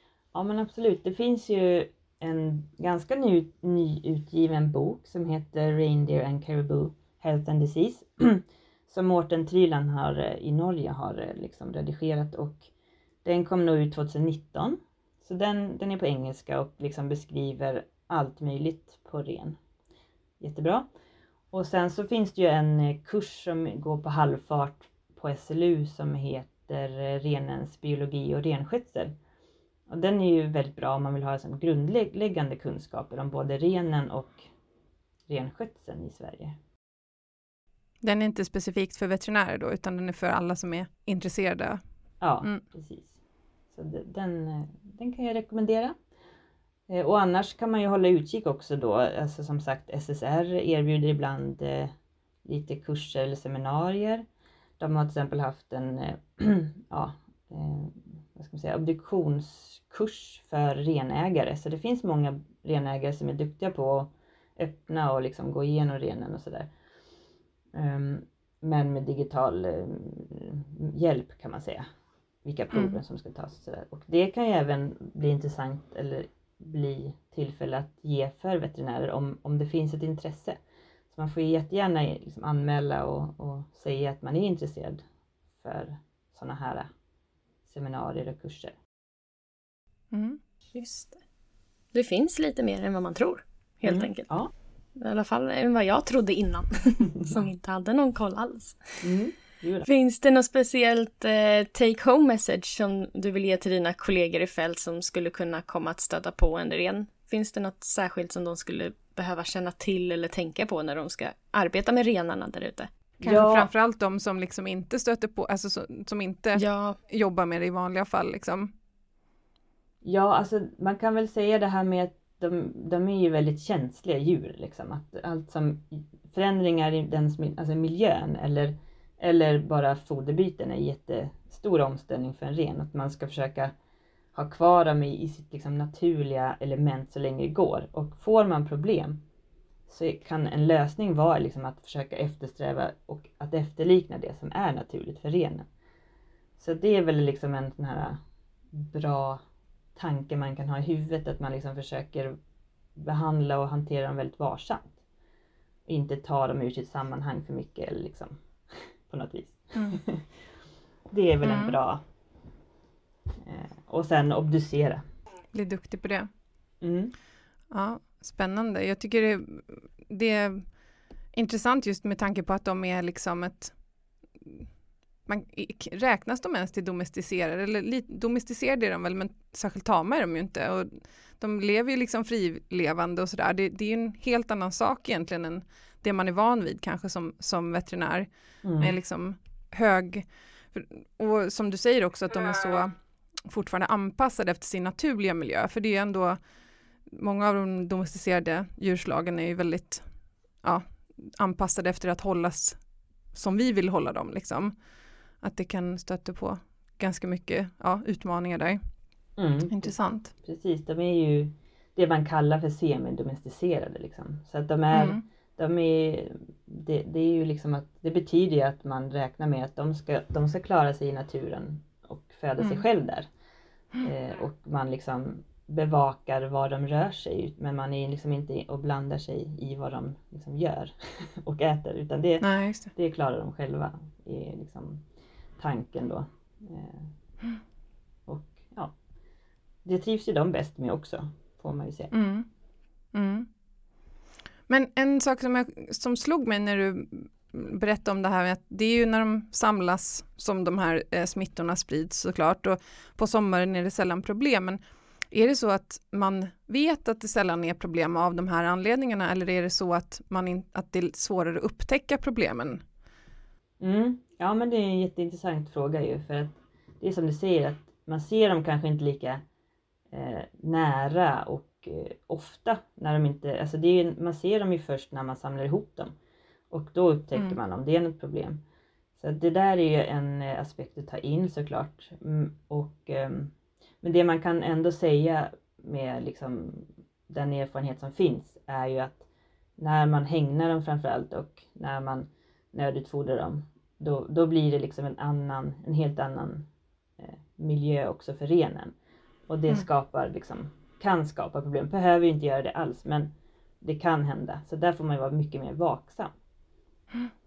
Ja men absolut, det finns ju en ganska ny, nyutgiven bok som heter Reindeer and Caribou Health and Disease som Mårten Tryland har, eh, i Norge har eh, liksom redigerat och den kom nog ut 2019. Så den, den är på engelska och liksom beskriver allt möjligt på ren. Jättebra. Och sen så finns det ju en eh, kurs som går på halvfart på SLU som heter Renens biologi och renskötsel. Och den är ju väldigt bra om man vill ha som grundläggande kunskaper om både renen och renskötseln i Sverige. Den är inte specifikt för veterinärer då, utan den är för alla som är intresserade? Ja, mm. precis. Så den, den kan jag rekommendera. Eh, och annars kan man ju hålla utkik också då, alltså som sagt SSR erbjuder ibland eh, lite kurser eller seminarier. De har till exempel haft en eh, ja, vad ska man säga, obduktionskurs för renägare. Så det finns många renägare som är duktiga på att öppna och liksom gå igenom renen och sådär. Um, men med digital um, hjälp kan man säga. Vilka prover mm. som ska tas och sådär. Och det kan ju även bli intressant eller bli tillfälle att ge för veterinärer om, om det finns ett intresse. Så man får jättegärna liksom anmäla och, och säga att man är intresserad för sådana här seminarier och kurser. Mm. Just det. det finns lite mer än vad man tror, helt mm. enkelt. Ja. I alla fall än vad jag trodde innan, som inte hade någon koll alls. Mm. Finns det något speciellt eh, take home message som du vill ge till dina kollegor i fält som skulle kunna komma att stöta på en ren? Finns det något särskilt som de skulle behöva känna till eller tänka på när de ska arbeta med renarna där ute? Kanske ja. framförallt de som liksom inte stöter på, alltså som, som inte ja. jobbar med det i vanliga fall liksom. Ja, alltså man kan väl säga det här med att de, de är ju väldigt känsliga djur liksom. Att allt som förändringar i den alltså miljön eller, eller bara foderbyten är jättestor omställning för en ren. Att man ska försöka ha kvar dem i, i sitt liksom naturliga element så länge det går. Och får man problem så kan en lösning vara liksom att försöka eftersträva och att efterlikna det som är naturligt för renen. Så det är väl liksom en sån här bra tanke man kan ha i huvudet, att man liksom försöker behandla och hantera dem väldigt varsamt. Inte ta dem ur sitt sammanhang för mycket eller liksom på något vis. Mm. det är väl mm. en bra... Eh, och sen obducera. Bli duktig på det. Mm. Ja, Spännande. Jag tycker det, det, är intressant just med tanke på att de är liksom ett man, räknas de ens till domesticerade? Eller domesticerade är de väl, men särskilt tama är de ju inte. Och de lever ju liksom frilevande och sådär. Det, det är ju en helt annan sak egentligen än det man är van vid kanske som, som veterinär. Mm. Med liksom hög, och som du säger också att de är så fortfarande anpassade efter sin naturliga miljö. För det är ju ändå många av de domesticerade djurslagen är ju väldigt ja, anpassade efter att hållas som vi vill hålla dem. Liksom. Att det kan stöta på ganska mycket ja, utmaningar där. Mm. Intressant. Precis, de är ju det man kallar för semidomesticerade. Liksom. Så att de är, mm. De är det, det, är ju liksom att det betyder ju att man räknar med att de ska, de ska klara sig i naturen och föda mm. sig själv där. Eh, och man liksom bevakar var de rör sig men man är liksom inte och blandar sig i vad de liksom gör och äter utan det, Nej, det. det. klarar de själva är liksom tanken då. Eh, och ja, det trivs ju de bäst med också får man ju säga. Mm. Mm. Men en sak som, jag, som slog mig när du berättade om det här att det är ju när de samlas som de här eh, smittorna sprids såklart och på sommaren är det sällan problem men är det så att man vet att det sällan är problem av de här anledningarna eller är det så att, man in, att det är svårare att upptäcka problemen? Mm. Ja men det är en jätteintressant fråga ju för att det är som du säger att man ser dem kanske inte lika eh, nära och eh, ofta när de inte, alltså det är, man ser dem ju först när man samlar ihop dem. Och då upptäcker Mm. man om det är något problem. Så det där är ju en eh, aspekt att ta in såklart. Mm, och, ehm, men det man kan ändå säga med liksom den erfarenhet som finns är ju att när man hängnar dem framförallt och när man nödutfodrar dem då, då blir det liksom en annan, en helt annan eh, miljö också för renen. Och det Mm. skapar liksom, kan skapa problem, behöver inte göra det alls men det kan hända. Så där får man vara mycket mer vaksam.